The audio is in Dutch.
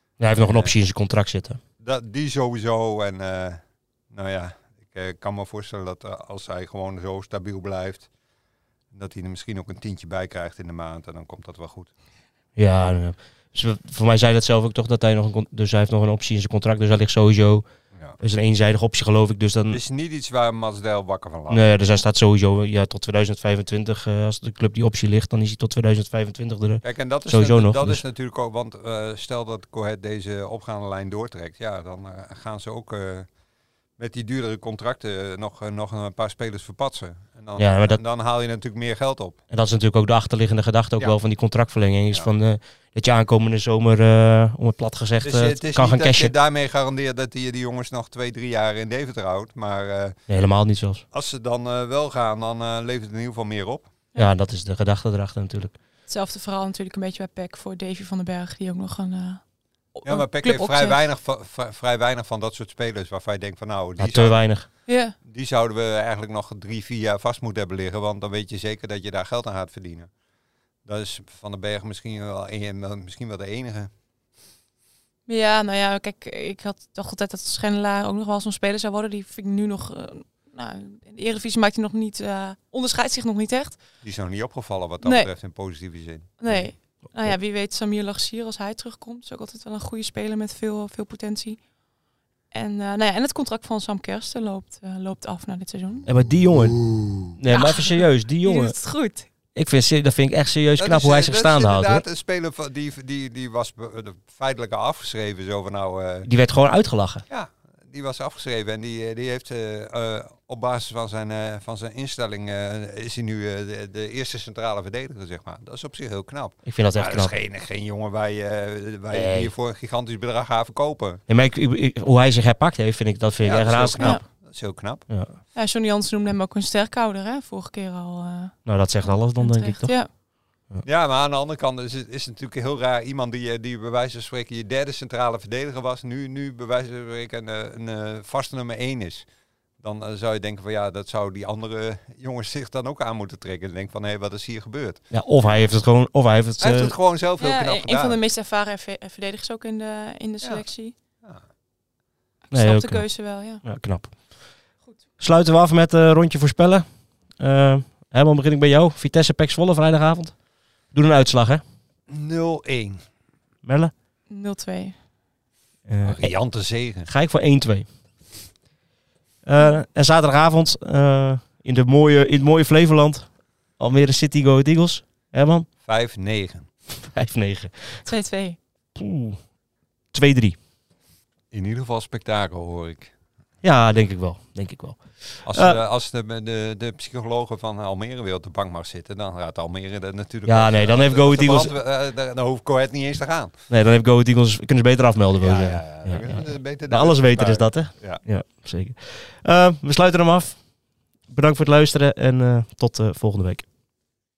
hij heeft nog een optie in zijn contract zitten. Dat, die sowieso. En eh, nou ja, ik kan me voorstellen dat als hij gewoon zo stabiel blijft... dat hij er misschien ook een tientje bij krijgt in de maand. En dan komt dat wel goed. Ja, eh, dus voor mij zei dat zelf ook toch dat hij nog een, dus hij heeft nog een optie in zijn contract. Dus hij ligt sowieso, Ja. dat is een eenzijdige optie geloof ik. Dus dan, Het is niet iets waar Mats Dijl wakker van laat. nee, dus hij staat sowieso ja, tot 2025. eh, als de club die optie ligt, dan is hij tot 2025 er. Kijk, en dat is, Sowieso nog, dat dus. is natuurlijk ook, want eh, stel dat Coët deze opgaande lijn doortrekt, ja, dan eh, gaan ze ook eh, met die duurdere contracten eh, nog, eh, nog een paar spelers verpatsen. En dan, Ja, maar dat- en dan haal je natuurlijk meer geld op. En dat is natuurlijk ook de achterliggende gedachte ook Ja. wel van die contractverlenging. Is Ja. van, eh, dat je aankomende zomer, eh, om het plat gezegd, Dus eh, eh, het is kan niet gaan dat je cashen. daarmee garandeert dat die, die jongens nog twee, drie jaar in Deventer houdt. Maar eh, Nee, helemaal niet zelfs. als ze dan eh, wel gaan, dan eh, levert het in ieder geval meer op. Ja, dat is de gedachte erachter natuurlijk. Hetzelfde verhaal natuurlijk een beetje bij PEC voor Davy van den Berg, die ook nog een. Eh, Ja, maar Peck heeft vrij weinig, van, vrij, weinig van dat soort spelers waarvan je denkt van nou, die, Ja, te zou- weinig. Ja, die zouden we eigenlijk nog drie, vier jaar vast moeten hebben liggen. Want dan weet je zeker dat je daar geld aan gaat verdienen. Dat is Van den Berg misschien wel, een, misschien wel de enige. ja, nou ja, kijk, ik had dacht altijd dat Schendelaar ook nog wel zo'n speler zou worden. Die vind ik nu nog eh, Nou, in de Eredivisie maakt hij nog niet, eh, onderscheidt zich nog niet echt. Die is nog niet opgevallen wat dat Nee. betreft in positieve zin. Nee. Nou ja, wie weet Samir Lagsier als hij terugkomt. Is ook altijd wel een goede speler met veel, veel potentie. En, eh, nou ja, en het contract van Sam Kersten loopt, eh, loopt af na dit seizoen. En maar die jongen... Nee, Ja. maar even serieus. Die Die jongen... doet het goed. Ik vind, dat vind ik echt serieus knap is, hoe hij eh, zich staande houdt. inderdaad een speler van, die, die, die was feitelijk al afgeschreven. Zo van nou, eh, Die werd gewoon uitgelachen. ja, die was afgeschreven. En die, eh, die heeft eh, eh, op basis van zijn, eh, van zijn instelling eh, is hij nu eh, de, de eerste centrale verdediger, zeg maar. Dat is op zich heel knap. Ik vind dat Maar echt dat knap. is geen, geen jongen waar je, eh, waar je Nee. hier voor een gigantisch bedrag gaat verkopen. Nee, maar ik, ik- ik- hoe hij zich herpakt heeft, vind ik, dat vind ik Ja, echt heel knap. Dat is heel knap. Ja. Ja, Johnny Jans noemde hem ook een sterkhouder, hè? Vorige keer al. eh, Nou, dat zegt alles dan, denk ik toch? Ja. Ja, maar aan de andere kant is het, is het natuurlijk heel raar. Iemand die, eh, die bij wijze van spreken je derde centrale verdediger was, nu, nu bij wijze van spreken een, eh, een eh, vaste nummer één is. Dan zou je denken van ja, dat zou die andere jongens zich dan ook aan moeten trekken. Dan denk van hé, wat is hier gebeurd? Ja, of hij heeft het gewoon, of hij heeft het... Hij heeft eh, het gewoon zelf heel Ja, knap een gedaan. van de meest ervaren ver- verdedigers ook in de, in de selectie. Ja. Ik Nee, snap de knap. keuze wel, ja. ja, knap. Goed. Sluiten we af met een rondje voorspellen. Eh Herman, begin ik bij jou. Vitesse Pek Zwolle vrijdagavond. Doe een uitslag, hè? 0-1. Melle? 0-2. Eh, Riante zegen. Ga ik voor 1-2. Eh, en zaterdagavond eh, in, de mooie, in het mooie Flevoland. Almere City Go Ahead Eagles. Herman? 5-9. 5-9. 2-2. Oeh. 2-3. In ieder geval spektakel hoor ik. Ja, denk ik wel. Denk ik wel. Als, Eh. de, als de, de, de psychologen van Almere weer op de bank mag zitten, dan gaat Almere er natuurlijk... Ja, nee, dan als heeft Go Ahead eh, daar- Dan hoeft niet eens te gaan. Nee, dan heeft Go Ahead Eagles, kunnen ze beter afmelden. wil je Ja, zeggen. ja, ja. Ja. Dat beter Nou, alles weten is dat, hè? Ja. zeker. Eh, we sluiten hem af. Bedankt voor het luisteren en eh, tot eh, volgende week.